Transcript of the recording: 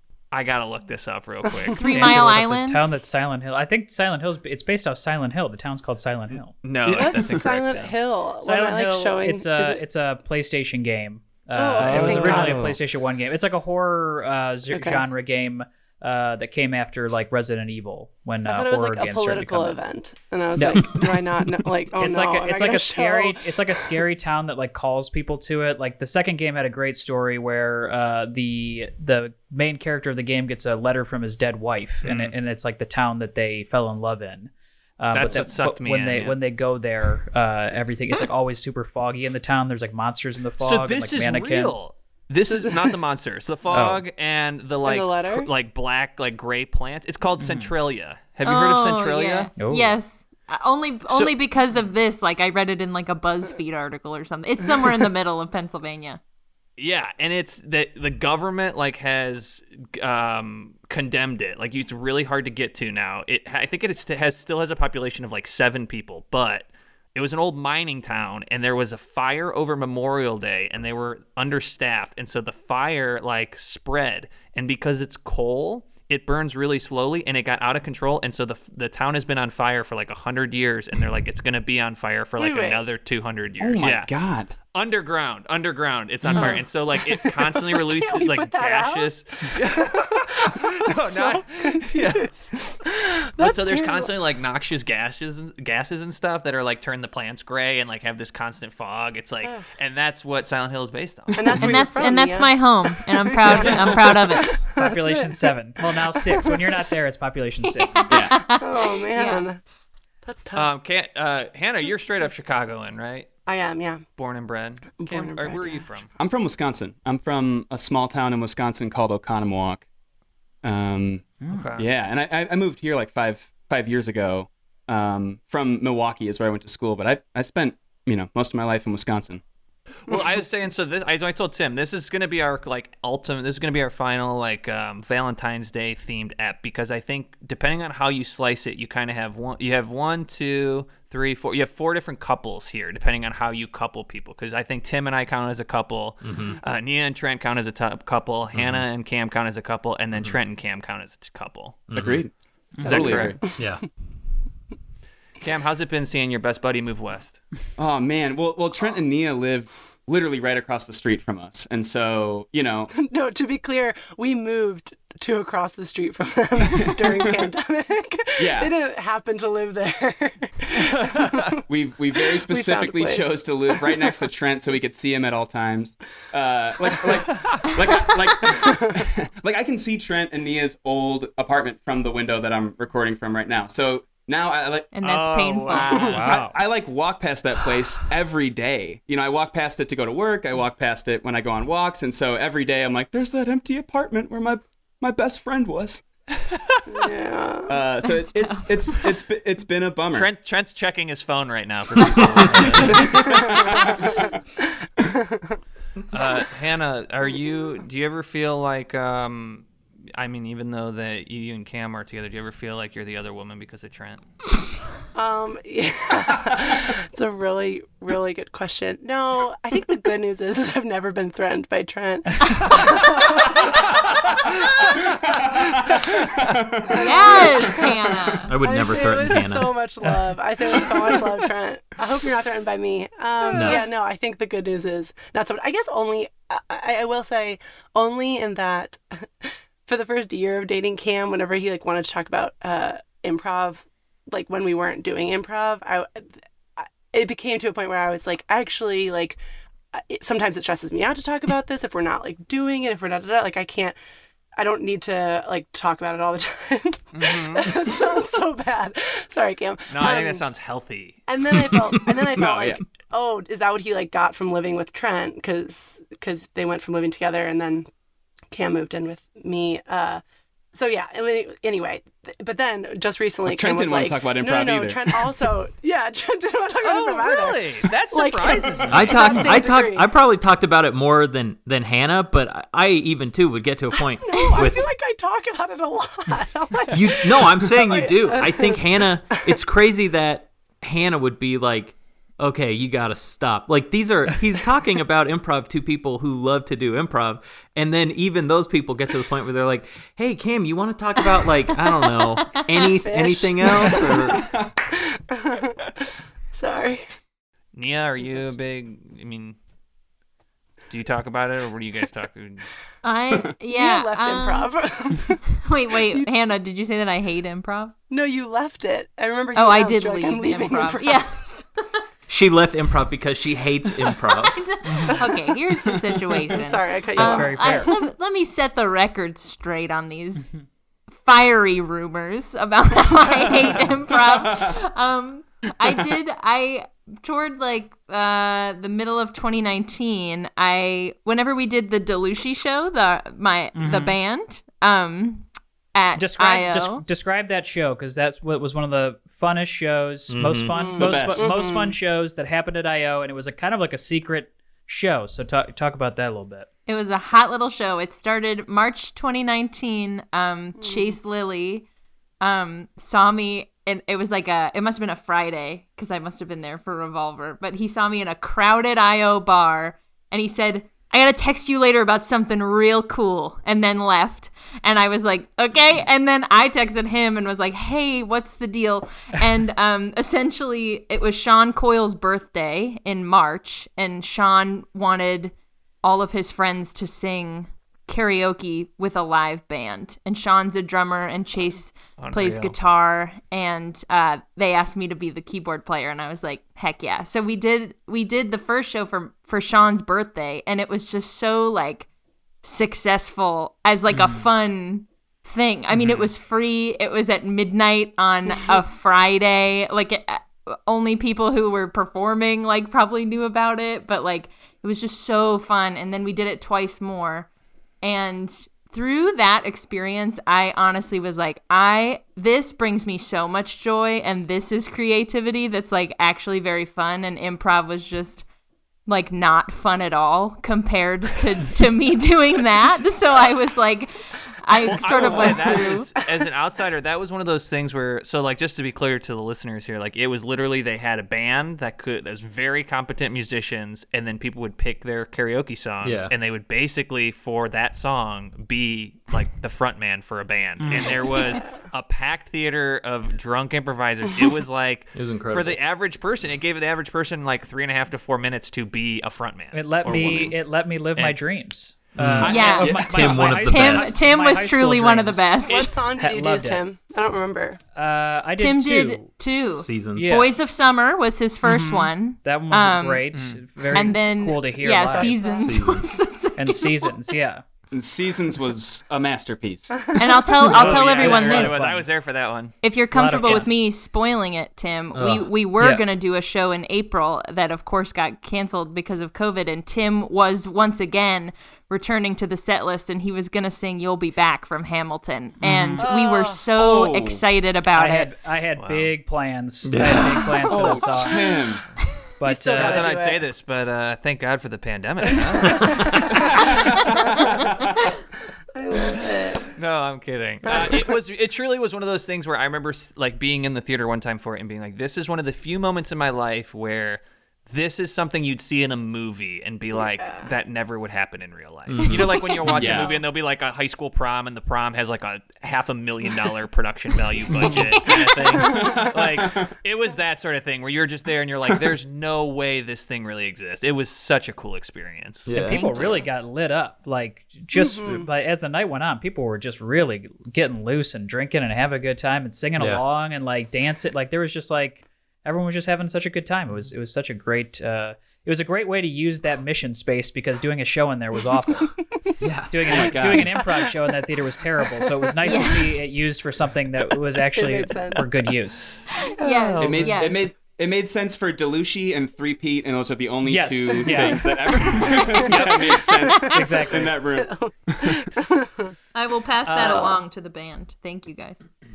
I gotta look this up real quick. Three Angela, Mile look up Island. the town that's Silent Hill. I think Silent Hill's. It's based off Silent Hill. The town's called Silent Hill. No, that's, That's incorrect. Silent yeah. Hill. Silent Silent I like Hill. showing. it's uh, a is it- it's a PlayStation game. Oh, Uh, okay. It was Thank originally God. a PlayStation One game. It's like a horror uh, z- Okay. genre game uh, that came after like Resident Evil when I uh, thought it was horror like a games started to come political out. event, and I was No. like, "Do I not know?" Like, oh it's no, like am a, I it's like gonna a scary show? it's like a scary town that like calls people to it. Like the second game had a great story where uh, the the main character of the game gets a letter from his dead wife, and it, and it's like the town that they fell in love in. Uh, Hmm. That's that- what sucked me when in, they yeah. when they go there, uh, everything it's like always super foggy in the town. There's like monsters in the fog. So and, this like, is mannequins. real. Oh. This is not the monsters, the fog and the like, letter? cr- like black, like gray plants. It's called Centralia. Have you heard of Centralia? yeah. Oh. Yes. Uh, Only only because of this, like I read it in like a BuzzFeed article or something. It's somewhere in the middle of Pennsylvania. Yeah, and it's that the government like has um, condemned it. Like it's really hard to get to now. It I think it st- has still has a population of like seven people, but it was an old mining town, and there was a fire over Memorial Day, and they were understaffed, and so the fire like spread, and because it's coal. It burns really slowly, and it got out of control, and so the the town has been on fire for like hundred years, and they're like, it's gonna be on fire for like Wait, wait. another two hundred Oh years. my yeah god. underground underground it's on fire and so like it constantly Mm. like, releases can we like put that out? gaseous no, not, but That's so there's terrible. constantly like noxious gases and gases and stuff that are like turn the plants gray and like have this constant fog it's like and that's what silent hill is based on And that's where and you're that's from, and that's Mia. my home, and I'm proud. I'm proud of it. Population seven. Well, now six. When you're not there, it's population six. Oh man, that's tough. um can't uh hannah you're straight up chicagoan right I am. Yeah. born and bred Kim, born and or bred, where are yeah. you from I'm from Wisconsin. I'm from a small town in Wisconsin called Oconomowoc. Um, okay yeah, and I- I, I moved here like five five years ago. Um, from Milwaukee is where I went to school, but I, I spent you know most of my life in Wisconsin. Well, I was saying so. This I, I told Tim this is going to be our like ultimate. This is going to be our final like um, Valentine's Day themed app because I think depending on how you slice it, you kind of have one. You have one, two, three, four. You have four different couples here depending on how you couple people. Because I think Tim and I count as a couple. Mm-hmm. Uh, Nia and Trent count as a t- couple. Hannah and Cam count as a couple, and then Trent and Cam count as a t- couple. Agreed. Mm-hmm. Is Mm-hmm. Totally that correct? agree. Yeah. Cam, how's it been seeing your best buddy move west? Oh man. Well, well, Trent and Nia live literally right across the street from us, and so you know No, to be clear, we moved to across the street from them during pandemic. Yeah. They didn't happen to live there. we we very found a specifically place. chose to live right next to Trent so we could see him at all times. Uh, like like like like like I can see Trent and Nia's old apartment from the window that I'm recording from right now. So now I like. And that's Oh, painful. wow. Wow. I, I like walk past that place every day. You know, I walk past it to go to work. I walk past it when I go on walks, and so every day I'm like, "There's that empty apartment where my my best friend was." yeah. Uh, so it's it's, it's it's it's be- it's been a bummer. Trent Trent's checking his phone right now for people. uh, Hannah, are you? Do you ever feel like? Um, I mean, even though that you, you and Cam are together, do you ever feel like you're the other woman because of Trent? Um, yeah. it's a really, really good question. No, I think the good news is, is I've never been threatened by Trent. Yes, Hannah. I would I never say threaten with Hannah. so much love. I say with so much love, Trent. I hope you're not threatened by me. Um, No. Yeah, no, I think the good news is not so much. I guess only, I, I I will say, only in that for the first year of dating Cam, whenever he like wanted to talk about uh, improv, like when we weren't doing improv, I, I it became to a point where I was like, actually, like I- it, sometimes it stresses me out to talk about this if we're not like doing it, if we're not da- da- like I can't. I don't need to like talk about it all the time. Mm-hmm. that sounds so bad. Sorry, Cam. No, I think Um, that sounds healthy. and then I felt, and then I felt No, like, yeah. oh, is that what he like got from living with Trent? Because they went from living together, and then Cam moved in with me. Uh, so yeah. I mean, anyway, th- but then just recently, Well, Trent Cam was didn't wanna like, talk about no, improv no, no, either. Oh, Trent also, yeah, Trent didn't want to talk about improv either. Oh, That Like- surprises me. I talked. same I talked. degree. I probably talked about it more than than Hannah, but I, I even too would get to a point Oh, I with feel like I talk about it a lot. I'm like, you. No, I'm saying you do. I think Hannah. It's crazy that Hannah would be like, "Okay, you gotta stop." Like these are. He's talking about improv to people who love to do improv, and then even those people get to the point where they're like, "Hey, Kim, you want to talk about like I don't know any anything else?" Or, Sorry. Nia, are you a big? I mean, do you talk about it, or what do you guys talk? I yeah. you left um, improv. Wait, wait, Hannah. Did you say that I hate improv? no, you left it. I remember. You Oh, I announced, did you're like, leave I'm leaving improv. Yes. she left improv because she hates improv. okay. Here's the situation. I'm sorry, I cut you Um, off. very I- fair. let, let me set the record straight on these fiery rumors about how I hate improv. Um, I did. I toward like uh, the middle of 2019. I whenever we did the Delushi show, the my the band. Um, at Mm-hmm. IO. Describe des- describe that show because that's what was one of the funnest shows, most fun, most, fu- best. Mm-hmm. most fun shows that happened at IO, and it was a kind of like a secret show. So talk talk about that a little bit. It was a hot little show. It started March 2019. Um, Hmm. Chase Lilly um, saw me, and it was like a, it must have been a Friday because I must have been there for Revolver, but he saw me in a crowded IO bar and he said, I gotta text you later about something real cool, and then left. And I was like, okay. And then I texted him and was like, hey, what's the deal? And um, essentially, it was Sean Coyle's birthday in March, and Sean wanted all of his friends to sing karaoke with a live band. And Sean's a drummer, and Chase plays Unreal. guitar. And uh, they asked me to be the keyboard player, and I was like, heck yeah. So we did we did the first show for for Sean's birthday, and it was just so like successful as like a fun thing. I mean, it was free. It was at midnight on a Friday. Like it, only people who were performing like probably knew about it, but like it was just so fun. And then we did it twice more. And through that experience, I honestly was like, I this brings me so much joy and this is creativity that's like actually very fun and improv was just like not fun at all compared to to me doing that. So I was like I sort I of will say went that through is- as an outsider, that was one of those things where, so like, just to be clear to the listeners here, like, it was literally they had a band that could, that was very competent musicians, and then people would pick their karaoke songs, Yeah. and they would basically, for that song, be like the front man for a band. Mm. And there was a packed theater of drunk improvisers. It was like, It was For incredible. the average person, it gave the average person like three and a half to four minutes to be a front man. It let or me woman. it let me live my And- dreams. Uh, Yeah. of Tim, one of high- the Tim best. Tim my high was school truly one of the dreams. best. What song did I you do, loved it. Tim? I don't remember. Uh, I did Tim two. did two. seasons. Yeah. Boys of Summer was Mm-hmm. his 1st one. That one was Um, great. Very and then cool to hear. Yeah, live. seasons, was the second. and seasons. Yeah, And Seasons was a masterpiece. And I'll tell I'll Oh, tell yeah, everyone yeah, I this. was, I was there for that one. If you're lot of comfortable with fun. me spoiling it, Tim, we we were Yeah. going to do a show in April that of course got canceled because of COVID and Tim was once again returning to the set list and he was going to sing You'll Be Back from Hamilton and we were so Oh. excited about I it. Oh, had I had big plans. I had big plans for that song, Tim. but still Not uh, that do I'd it. say this, but uh, thank God for the pandemic. huh? I love it. No, I'm kidding. Uh, it was. It truly was one of those things where I remember s- like being in the theater one time for it and being like, "This is one of the few moments in my life where this is something you'd see in a movie and be like, that never would happen in real life." You know, like when you watch a Yeah. movie and there'll be like a high school prom and the prom has like a half a million dollar production value budget kind of thing. Like it was that sort of thing where you're just there and you're like, "There's no way this thing really exists." It was such a cool experience. Yeah. people really got lit up. Like just like, as the night went on, people were just really getting loose and drinking and having a good time and singing Yeah. along and like dancing. Like there was just like everyone was just having such a good time. It was it was such a great. Uh, it was a great way to use that mission space because doing a show in there was awful. yeah, doing an, Oh God. doing an improv show in that theater was terrible. So it was nice to see it used for something that was actually made sense. for good use. yes. It made yes. it made it made sense for Delushi and Three Pete, and those are the only Yes. two Yeah. things that ever that made sense Exactly. in that room. I will pass that along to the band. Thank you guys.